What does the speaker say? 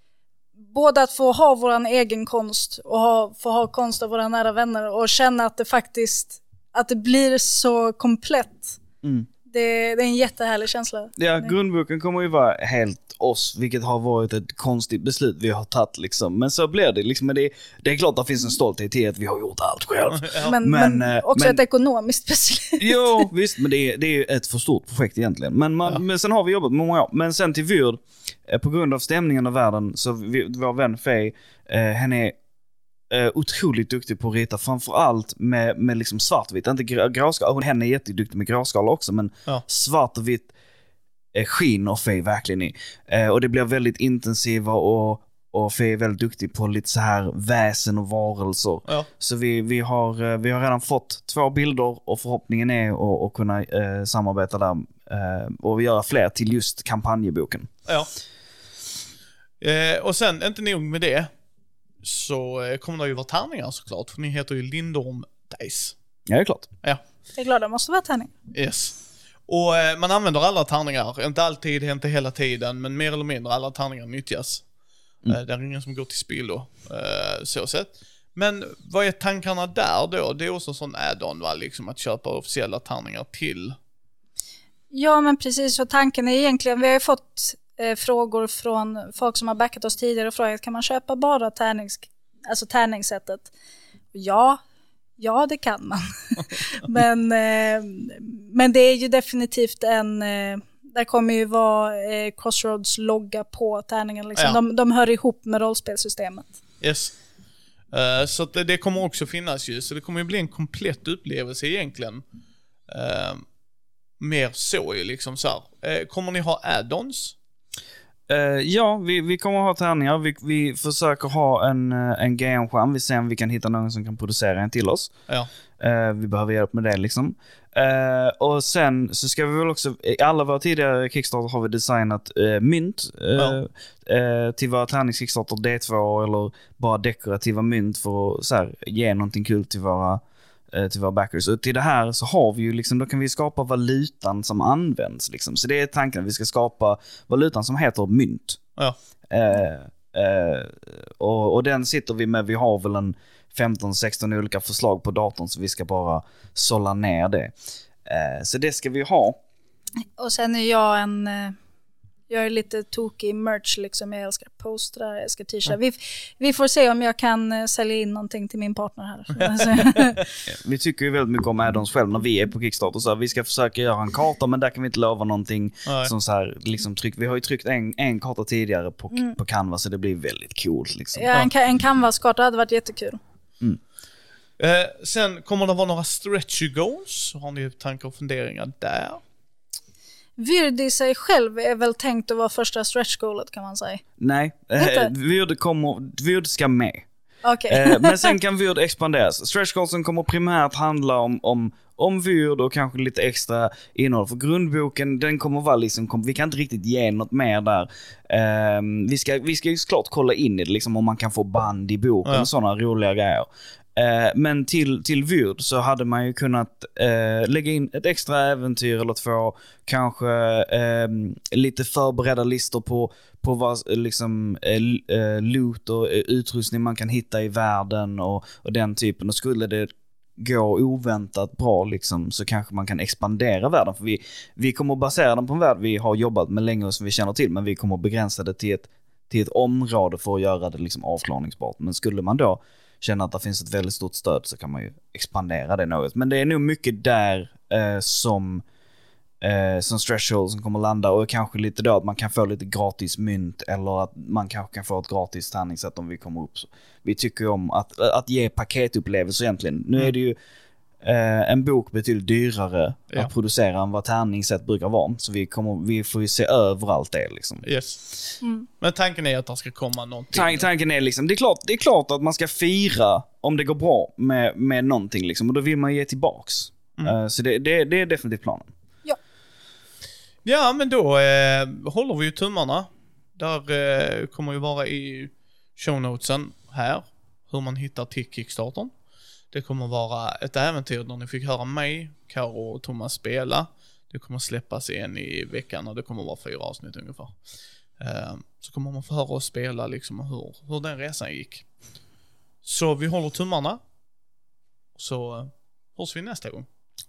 både att få ha våran egen konst och ha, få ha konst av våra nära vänner och känna att det faktiskt att det blir så komplett. Det, det är en jättehärlig känsla. Ja, grundboken kommer ju vara helt oss, vilket har varit ett konstigt beslut vi har tagit liksom. Men så blir det liksom. Men det, det är klart att det finns en stolthet i att vi har gjort allt själv. Men, Men, men, eh, också men- ett ekonomiskt beslut. Jo, visst, men det är, det är ett för stort projekt egentligen. Men, man, men sen har vi jobbat många år. Men sen till Vyrd, eh, på grund av stämningen av världen, så vi, vår vän Faye, eh, henne är eh, otroligt duktig på att rita, framförallt med, med liksom svartvitt, inte grå, gråskala. Hon henne är jätteduktig med gråskala också, men Ja. svart och vitt eh, skiner Faye verkligen i. Eh, och det blir väldigt intensiva och, och Faye är väldigt duktig på lite så här väsen och varelser. Ja. Så vi, vi, har, eh, vi har redan fått två bilder och förhoppningen är att, att kunna eh, samarbeta där eh, och göra fler till just kampanjboken. Ja. Eh, och sen, inte nog med det, så eh, kommer det ju vara tärningar såklart, för ni heter ju Lindorm Dice. Ja, det är klart. Ja, Jag är glad, det måste vara tärning. yes. Och eh, man använder alla tärningar, inte alltid, inte hela tiden, men mer eller mindre alla tärningar nyttjas. Eh, det är ingen som går till spillo, så sett. Men vad är tankarna där då? Det är också en sån add-on va, liksom att köpa officiella tärningar till. Ja, men precis. Och tanken är egentligen, vi har ju fått eh, frågor från folk som har backat oss tidigare och frågat kan man köpa bara tärnings, alltså tärningssättet? Ja, ja det kan man. men, eh, men det är ju definitivt en, eh, där kommer ju vara eh, Crossroads logga på tärningen. Liksom. Ja. De, de hör ihop med rollspelssystemet. Yes. Eh, så det, det kommer också finnas ju, så det kommer ju bli en komplett upplevelse egentligen. Eh, mer så ju liksom så här. Eh, kommer ni ha add-ons? Eh, ja, vi, vi kommer att ha tärningar. Vi, vi försöker ha en, eh, en GM-skärm. Vi ser om vi kan hitta någon som kan producera en till oss. Ja. Eh, vi behöver hjälp med det liksom. Eh, och sen så ska vi väl också, i alla våra tidigare Kickstarter har vi designat eh, mynt Ja. till våra tärningskickstarter D2 eller bara dekorativa mynt för att så här, ge någonting kul till våra till våra backers. Och till det här så har vi ju liksom, då kan vi skapa valutan som används liksom. Så det är tanken, vi ska skapa valutan som heter mynt. Ja. Eh, eh, och, och den sitter vi med, vi har väl en 15-16 olika förslag på datorn så vi ska bara sålla ner det. Eh, så det ska vi ha. Och sen är jag en... Jag är lite tokig i merch liksom. Jag älskar postrar, jag älskar t-shirtar. Vi, vi får se om jag kan eh, sälja in någonting till min partner här. Vi tycker ju väldigt mycket om add-ons själv när vi är på Kickstarter. Så här, vi ska försöka göra en karta men där kan vi inte lova någonting. Nej. Som så här, liksom tryck. Vi har ju tryckt en, en karta tidigare på, på Canva så det blir väldigt coolt. Liksom. ja, en, en canvas-karta hade varit jättekul. Eh, sen kommer det vara några stretchy goals. Har ni tankar och funderingar där? Vyrd i sig själv är väl tänkt att vara första stretch-goalet kan man säga. Nej, eh, Vyrd kommer, Vyrd ska med. Okej. Eh, men sen kan Vyrd expanderas. Stretch goalsen kommer primärt handla om, om, om Vyrd och kanske lite extra innehåll. För grundboken, den kommer vara liksom, kom, vi kan inte riktigt ge något mer där. Eh, vi, ska, vi ska ju såklart kolla in i det, liksom, om man kan få band i boken Ja. och sådana roliga grejer. Eh, men till, till Vyrd så hade man ju kunnat eh, lägga in ett extra äventyr eller två. Kanske eh, lite förberedda listor på, på vad liksom, eh, eh loot och eh, utrustning man kan hitta i världen och, och den typen. Och skulle det gå oväntat bra liksom, så kanske man kan expandera världen. För vi, vi kommer att basera den på en värld vi har jobbat med länge och som vi känner till. Men vi kommer att begränsa det till ett, till ett område för att göra det liksom avklarningsbart. Men skulle man då känna att det finns ett väldigt stort stöd så kan man ju expandera det något. Men det är nog mycket där eh, som, eh, som som kommer landa och kanske lite då att man kan få lite gratis mynt eller att man kanske kan få ett gratis tärningssätt om vi kommer upp. Vi tycker ju om att, att ge paketupplevelser egentligen. Nu är det ju eh, en bok betydligt dyrare Ja. att producera än vad tärningssätt brukar vara. Så vi, kommer, vi får ju se över allt det liksom. Yes. Mm. Men tanken är att det ska komma någonting. Tan- tanken är liksom, det är, klart, det är klart att man ska fira om det går bra med, med någonting liksom, och då vill man ge tillbaks. Eh, så det, det, det är definitivt planen. Ja, men då eh, håller vi ju tummarna. Där eh, kommer ju vara i show notesen här, hur man hittar till Kickstartern. Det kommer vara ett äventyr där ni fick höra mig, Karo och Thomas spela. Det kommer släppas en i veckan och det kommer vara fyra avsnitt ungefär. Eh, så kommer man få höra oss spela liksom hur, hur den resan gick. Så vi håller tummarna. Så eh, hörs vi nästa gång.